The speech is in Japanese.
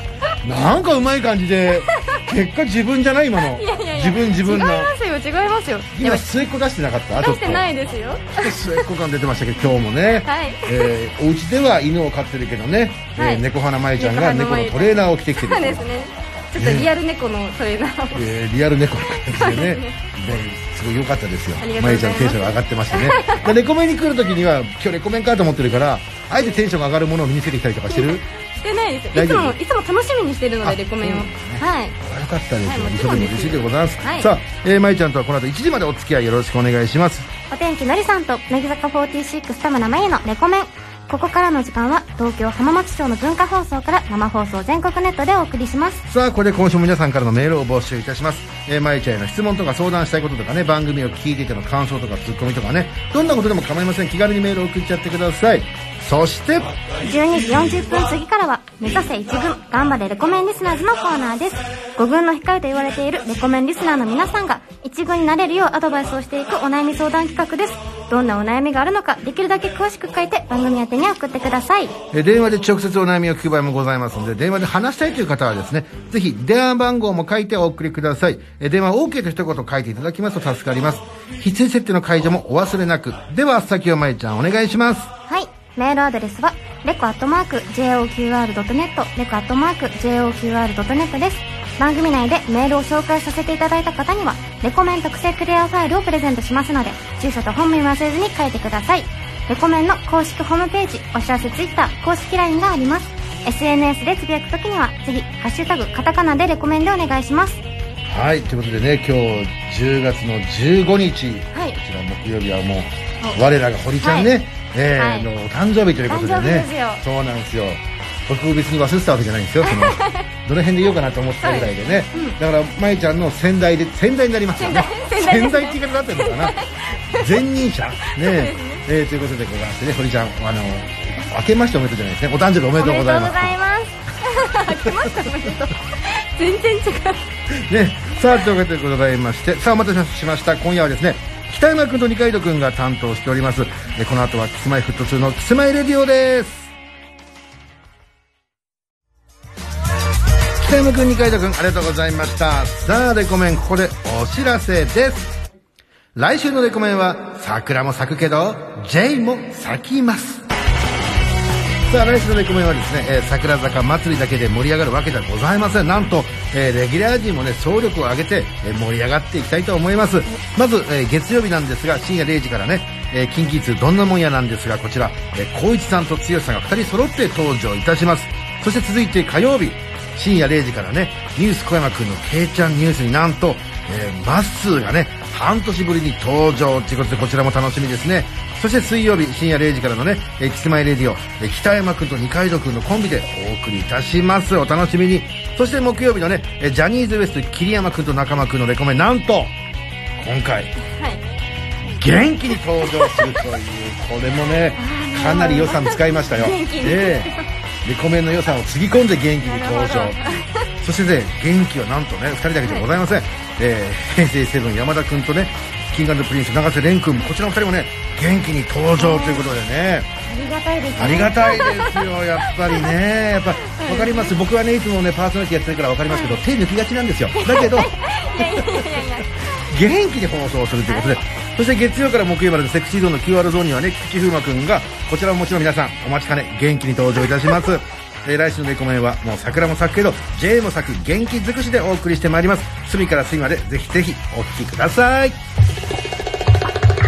なんかうまい感じで結果自分じゃない今の自分自分の違いますよ違いますよや今ばい末っ子出してなかった出してないでですよ末っ子感出てましたけど今日もね、 はいえーお家では犬を飼ってるけどね、はえーい猫花まゆちゃんが猫猫花まのゆトレーナーを着てきてるそうですねちょっとリアル猫のトレーナーをえーリアル猫の感じでねねすごい良かったですよありがとまうゆちござゃいんますテンションが上がってました ねでレコメンに来るときには今日レコメンかと思ってるからあえてテンションが上がるものを見せてきたりとかしてるしてないですよ大いつ丈夫もいつも楽しみにしてるのあでレコメンを、そうですねはいよかったですはいも一ちろ緒んでもですよ嬉しいでございます、はいさあ、えー、まゆちゃんとはこの後1時までお付き合いよろしくお願いしますお天気のりさんと乃木坂46田村真由のレコメンここからの時間は東京浜松町の文化放送から生放送全国ネットでお送りしますさあこれで今週も皆さんからのメールを募集いたします、えー、まゆちゃんへの質問とか相談したいこととかね番組を聞いていての感想とかツッコミとかねどんなことでも構いません気軽にメールを送っちゃってくださいそして12時40分過ぎからは「目指せ1軍頑張れレコメンリスナーズ」のコーナーです5軍の控えと言われているレコメンリスナーの皆さんが1軍になれるようアドバイスをしていくお悩み相談企画ですどんなお悩みがあるのかできるだけ詳しく書いて番組宛てに送ってくださいえー電話で直接お悩みを聞く場合もございますので、電話で話したいという方はですね、ぜひ電話番号も書いてお送りください。えー電話 OK と一言書いていただきますと助かります。必須設定の解除もお忘れなく。では、先をまゆちゃんお願いします。はい。メールアドレスは、レコアットマーク、JOQR.net、レコアットマーク、JOQR.net です。番組内でメールを紹介させていただいた方には、レコメン特製クリアファイルをプレゼントしますので、住所と本名忘れずに書いてください。レコメンの公式ホームページ、お知らせツイッター、公式 LINE があります。SNS でつぶやくときには、ぜひ、ハッシュタグ、カタカナでレコメンでお願いします。はい、ということでね、今日10月の15日、はいこちら木曜日はもう、我らが堀ちゃんね、えーはいのお誕生日ということで誕生日ねですよ、そうなんですよ。僕別に忘れてたわけじゃないん ですよ、そのどの辺で言おうかなと思ってたぐらいでね、だから、まゆちゃんの先代で、先代になりますよね、先代って言い方だってるの かな、前任者、ねえーということでございましてね、堀ちゃん、あの明けましておめでとうじゃないですね、お誕生日おめでとうございます。全然違うね、さあというわけでございましてさあお待たせしました今夜はですね北山君と二階堂君が担当しておりますえこの後はキスマイフット2のキスマイレディオです北山君二階堂君ありがとうございましたさあレコメンここでお知らせです来週のレコメンは桜も咲くけど J も咲きますさあ来週のレコメンはですね、えー桜坂祭りだけで盛り上がるわけではございませんなんと、えーレギュラー陣もね総力を挙げて、えー盛り上がっていきたいと思いますまず、えー月曜日なんですが深夜0時からね、えー、近畿通どんなもんやなんですがこちら、えー、光一さんと剛さんが2人揃って登場いたしますそして続いて火曜日深夜0時からねニュース小山くんのけいちゃんニュースになんと、えーまっすーがね半年ぶりに登場ということでこちらも楽しみですねそして水曜日深夜0時からのね、えーキスマイレディオ、えー北山くんと二階堂くんのコンビでお送りいたしますお楽しみにそして木曜日のね、えージャニーズ WEST 桐山くんと中間くんのレコメンなんと今回、元気に登場するというこれも ねかなり予算使いましたよ元気にええレコメンの予算をつぎ込んで元気に登場そしてね元気はなんとね2人だけじゃございません、えー平成セブン山田君とね Ｋｉｎｇ&Ｐｒｉｎｃｅ 永瀬廉君もこちらの2人もね元気に登場ということでねありがたいですよやっぱりねやっぱ分かります僕はねいつもねパーソナリティやってるから分かりますけど手抜きがちなんですよだ けど元気に放送するということでそして月曜から木曜までのセクシーゾーンの QR ゾーンにはね菊池風磨くんがこちらももちろん皆さんお待ちかね元気に登場いたしますえー来週のレコメンはもう桜も咲くけど J も咲く元気尽くしでお送りしてまいります隅から隅までぜひぜひお聴きください